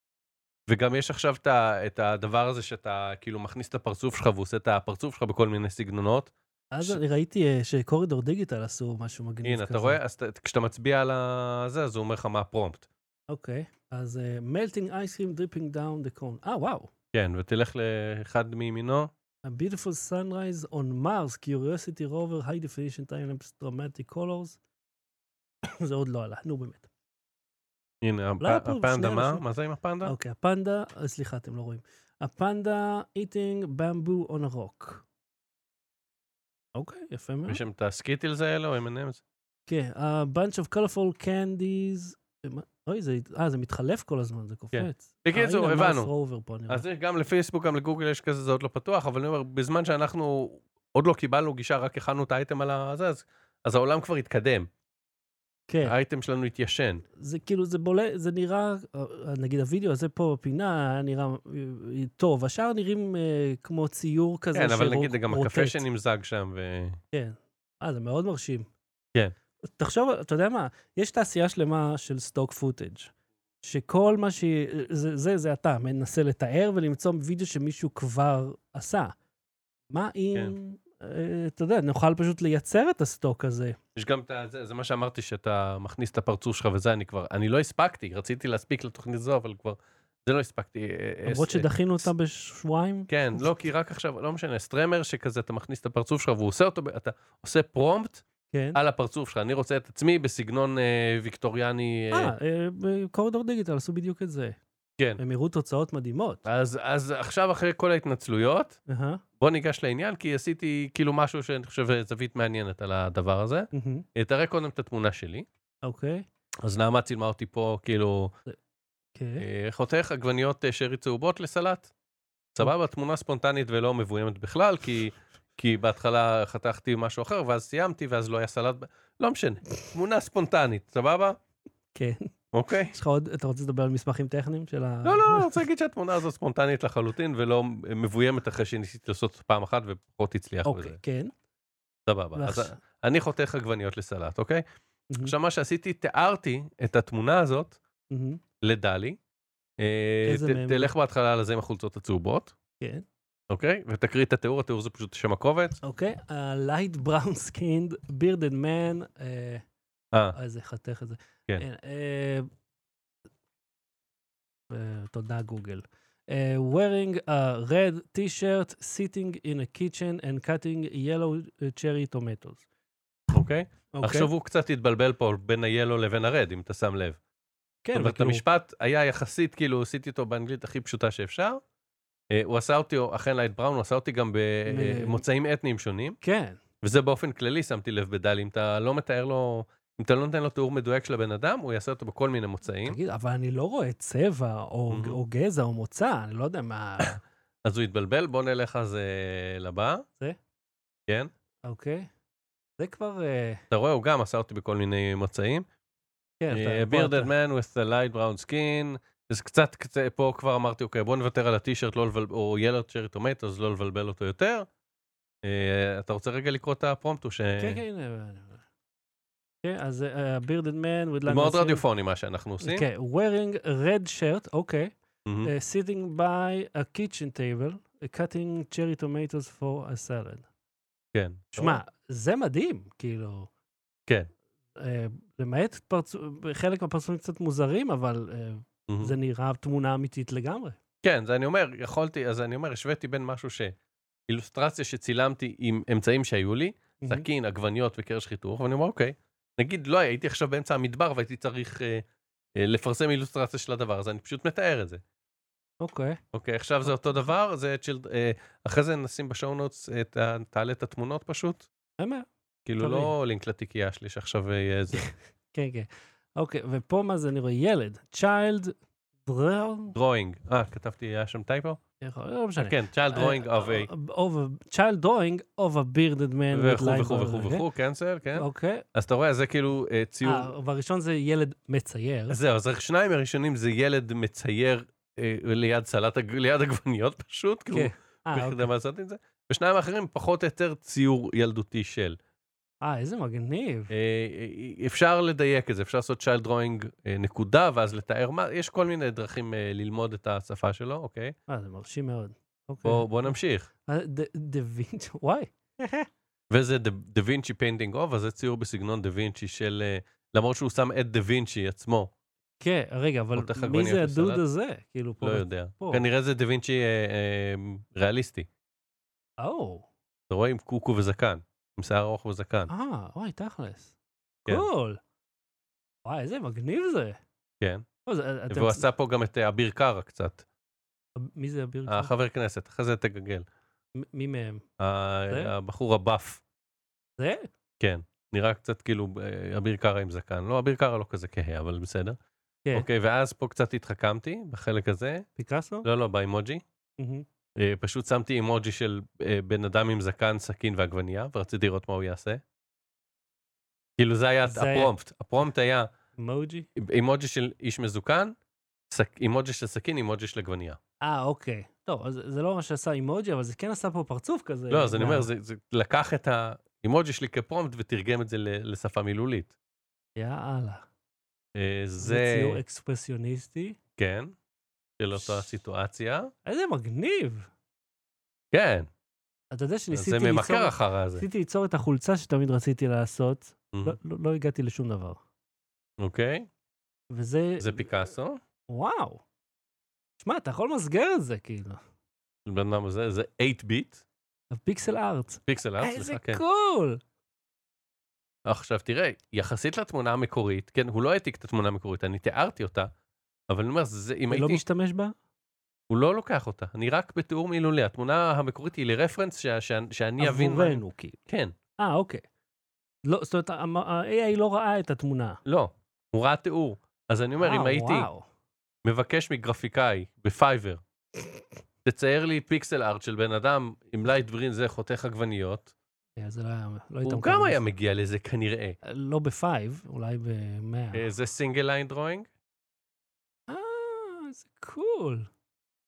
וגם יש עכשיו את ה- את הדבר הזה שאתה כאילו מכניס את הפרצוף שלך והוא עושה את הפרצוף שלך בכל מיני סגנונות. אז ש- אני ראיתי אה, שקורידור דיגיטל עשו משהו מגניב הנה, כזה. אתה רואה? אז אתה- כשאתה מצביע על ה- זה, אז הוא אומר לך מה הפרומפט. אוקיי, אז מלטינג אייסרים דריפינג דאון דה קון. אה, וואו. כן, ותלך לאחד מימינו. A beautiful sunrise on Mars, Curiosity rover, high definition time-lapse dramatic colors. זה עוד לא עלה, נו באמת. הנה, הפ- אולי הפרומפט, הפנדה, שני מה? אנשים. מה זה עם הפנדה? אוקיי, הפנדה, אה, סליחה, אתם לא רואים. הפנדה eating bamboo on a rock. אוקיי, יפה מאוד. יש שם את הסקיטילס האלה או M&M's? כן, a bunch of colorful candies. מה- אוי, זה, אה, זה מתחלף כל הזמן, זה קופץ. כן. בקיצור, אה, הנה, הבנו. מרס רובר פה, נראה. אז יש גם לפייסבוק, גם לגוגל יש כזה, זה עוד לא פתוח, אבל אני אומר, בזמן שאנחנו עוד לא קיבלנו גישה, רק הכנו את האייטם על הזה, אז, אז העולם כבר התקדם. כן. האייטם שלנו התיישן. זה כאילו, זה בולט, זה נראה, אה, נגיד הוידאו הזה פה בפינה היה נראה אה, טוב, השאר נראים אה, כמו ציור כזה כן, אבל שרו- נגיד, זה גם הקפה רוטט. שנמזג שם, ו... אה, זה מאוד מרשים. כן. תחשוב, אתה יודע מה, יש תעשייה שלמה של סטוק פוטאג', שכל מה ש... זה, זה, זה אתה, מנסה לתאר ולמצוא וידאו שמישהו כבר עשה. מה אם, כן. אה, אתה יודע, נוכל פשוט לייצר את הסטוק הזה. יש גם את ה... זה, זה מה שאמרתי, שאתה מכניס את הפרצוף שלך וזה, אני כבר... אני לא הספקתי, רציתי להספיק לתוכנית זו, אבל כבר... זה לא הספקתי. אה, למרות אה, שדחינו אותה בשבועיים. כן, לא, כי רק עכשיו, לא משנה, סטרמר שכזה, אתה מכניס את הפרצוף שלך והוא עושה אותו, ב- אתה עושה פרומפט כן. על הפרצוף שלך. אני רוצה את עצמי בסגנון אה, ויקטוריאני. אה, אה, אה, בקורדור דיגיטל עשו בדיוק את זה. כן. אה. הם הראו תוצאות מדהימות. אז, אז עכשיו, אחרי כל ההתנצלויות, אהה, בוא ניגש לעניין, כי עשיתי כאילו משהו שאני חושב אה, זווית מעניינת על הדבר הזה. מהמם, אה, תראה קודם את התמונה שלי. אוקיי, אז נעמה צילמה אותי פה, כאילו, כן. אה, חותך עגבניות אה, שרי צהובות לסלט. סבבה, תמונה ספונטנית ולא מבוימת בכלל, כי, כי בהתחלה חתכתי משהו אחר, ואז סיימתי, ואז לא היה סלט. ב- לא משנה, תמונה ספונטנית, סבבה? כן. אוקיי. יש לך עוד, אתה רוצה לדבר על מסמכים טכניים של ה... לא, לא, אני רוצה להגיד שהתמונה הזו ספונטנית לחלוטין, ולא אה, מבוימת אחרי שניסיתי לעשות פעם אחת ופחות הצליח אוקיי, בזה. כן. סבבה. אז ועכשיו- אני חותך עגבניות לסלט, אוקיי? מהמם, עכשיו, מה שעשיתי, תיארתי את התמונה הזאת מהמם, לדלי. אה, איזה ת- מהם? תלך בהתחלה לזה עם החולצות הצהובות, כן. אוקיי? ותקריא את התיאור, התיאור זה פשוט שם הקובץ. אוקיי, ה-light brown skinned bearded man, אה, אה, אה, איזה חתך את זה. כן. אה, אה, תודה, גוגל. אה, wearing a red t-shirt, sitting in a kitchen and cutting yellow cherry tomatoes. אוקיי? אוקיי? עכשיו הוא קצת התבלבל פה בין היאלו לבין הרד, אם אתה שם לב. כן, זאת אומרת, וכאילו- המשפט היה יחסית, כאילו, עשיתי אותו באנגלית הכי פשוטה שאפשר. אה, הוא עשה אותי, או- אכן לייט בראון, הוא עשה אותי גם מ- במוצאים אתניים שונים, כן. וזה באופן כללי שמתי לב בדלי, אם אתה לא מתאר לו, אם אתה לא נותן לו תיאור מדויק של הבן אדם, הוא יעשה אותו בכל מיני מוצאים. תגיד, אבל אני לא רואה צבע, או, Mhm. או גזע, או מוצא, אני לא יודע מה... אז הוא התבלבל, בוא נלך אז אה, לבא. זה? כן. אוקיי? זה כבר... אה, אתה רואה, הוא גם עשה אותי בכל מיני מצעים. כן, אה, אתה... bearded man with a light brown skin. אז קצת, קצת, פה כבר אמרתי, אוקיי, בוא נוותר על הטישרט, לא לבלבל, או ילד שרי טומט, אז לא לבלבל אותו יותר. אה, אתה רוצה רגע לקרוא את הפרומפט? הוא ש... כן, כן, הנה. כן, אז אה, bearded man with... זה long מאוד hair. רדיופוני מה שאנחנו עושים. כן, wearing a red shirt, אוקיי. מהמם. אה, sitting by a kitchen table, uh, cutting cherry tomatoes for a salad. כן. שמע, זה מדהים, כאילו. כן. אה, למעט פרצו- חלק מהפרצופים קצת מוזרים, אבל אה, מהמם. זה נראה תמונה אמיתית לגמרי. כן, זה אני אומר, יכולתי, אז אני אומר, השוויתי בין משהו ש... אילוסטרציה שצילמתי עם אמצעים שהיו לי, Mm-hmm. סכין, עגבניות וקרש חיתוך, ואני אומר, אוקיי, נגיד לא הייתי עכשיו באמצע המדבר והייתי צריך אה, אה, לפרסם אילוסטרציה של הדבר הזה, אני פשוט מתאר את זה. אוקיי. אוקיי, עכשיו זה אותו דבר, זה צ'ילד... אה, אחרי זה נשים בשואו נוטס, את ה- תעלה את התמונות פשוט. אין בעיה. כאילו תמיד. לא לינק לתיקייה שלי שעכשיו יהיה איזה כן, כן. אוקיי, ופה מה זה אני רואה? ילד, child, drawing, דרוינג. אה, כתבתי, היה שם טייפו? לא משנה. כן, child drawing of a... Uh, of a... child drawing of a bearded man. with וכו' line וכו' bar- וכו' וכו', קנסל, כן. אוקיי. אז אתה רואה, זה כאילו אה, ציור. אה, והראשון זה ילד מצייר. אז זהו, אז השניים הראשונים זה ילד מצייר אה, ליד סלט, הג- ליד עגבניות פשוט, כאילו, כן. אה, איך אוקיי. יודע מה לעשות עם זה? ושניים האחרים פחות או יותר ציור ילדותי של. אה, איזה מגניב. אה, אה, אפשר לדייק את זה, אפשר לעשות child drawing אה, נקודה, ואז לתאר מה, יש כל מיני דרכים אה, ללמוד את השפה שלו, אוקיי? אה, זה מרשים מאוד. אוקיי. בואו בוא נמשיך. אה, ד- דה וינצ'י, וואי. וזה דה- דה וינצ'י פיינטינג אוף, אז זה ציור בסגנון דה וינצ'י של... אה, למרות שהוא שם את דה וינצ'י עצמו, כן, רגע, אבל פותח מי עגבניות זה הדוד לסלט? הזה? כאילו פה... לא יודע. פה. כנראה זה דה וינצ'י אה, אה, ריאליסטי. או, אתה רואה עם קוקו וזקן, עם שיער ארוך וזקן. אה, וואי, תכלס. כן. קול. וואי, איזה מגניב זה. כן. לא, זה- אתם- והוא עשה אה, פה גם את אה, אביר קארה קצת, מי זה אביר? קארה? החבר כנסת, אחרי זה תגגל. מ- מי מהם? ה- זה? הבחור הבף, זה? כן. נראה קצת כאילו אה, אביר קארה עם זקן. לא, אביר קארה לא כזה כהה, אבל בסדר. כן. אוקיי, ואז פה קצת התחכמתי בחלק הזה. פיקאסו? לא, לא, באימוג'י. מהמם. אה, פשוט שמתי אימוג'י של אה, בן אדם עם זקן, סכין ועגבנייה, ורציתי לראות מה הוא יעשה. כאילו זה היה זה היה- הפרומפט. הפרומפט היה אמוג'י? אימוג'י של איש מזוקן, סק- אימוג'י של סכין, אימוג'י של עגבנייה. אה, אוקיי. טוב, אז זה לא מה שעשה אימוג'י, אבל זה כן עשה פה פרצוף כזה. לא, אז אני אומר, מה- זה זה לקח את האימוג'י שלי כפרומפט ותרגם את זה ל- לשפה מילולית. יאללה. אה, זה זה, ציור אקספרסיוניסטי. כן, של אותה הסיטואציה. איזה מגניב. כן, אתה יודע אז שניסיתי זה ליצור... ממכר אחר Mm. הזה. ניסיתי ליצור את החולצה שתמיד רציתי לעשות, מהמם. לא- לא לא הגעתי לשום דבר. אוקיי, וזה... זה אה, פיקאסו. וואו. שמע, אתה יכול למסגר את זה, כאילו. בן אדם הזה, זה 8 ביט, הפיקסל ארט. פיקסל ארט, איזה סליחה, כן. קול! עכשיו תראה, יחסית לתמונה המקורית, כן, הוא לא העתיק את התמונה המקורית, אני תיארתי אותה, אבל אני אומר, זה- אם לא הייתי משתמש בה? הוא לא לוקח אותה, אני רק בתיאור מילולי. התמונה המקורית היא לרפרנס ש- ש- שאני אבין. מה- עבורנו, כאילו. כן, אה, אוקיי. לא, זאת אומרת, המ- ה-AI לא ראה את התמונה. לא, הוא ראה תיאור. אז אני אומר, אם אה, הייתי וואו. מבקש מגרפיקאי בפייבר, תצייר לי פיקסל ארט של בן אדם עם לייט ברין זה חותך עגבניות, אה, זה לא היה... לא הייתם הוא גם מקבלים היה את מגיע לזה כנראה. זה. לא בפייב, אולי במאה. אה, זה סינגל ליין דרוינג? אה, איזה קול.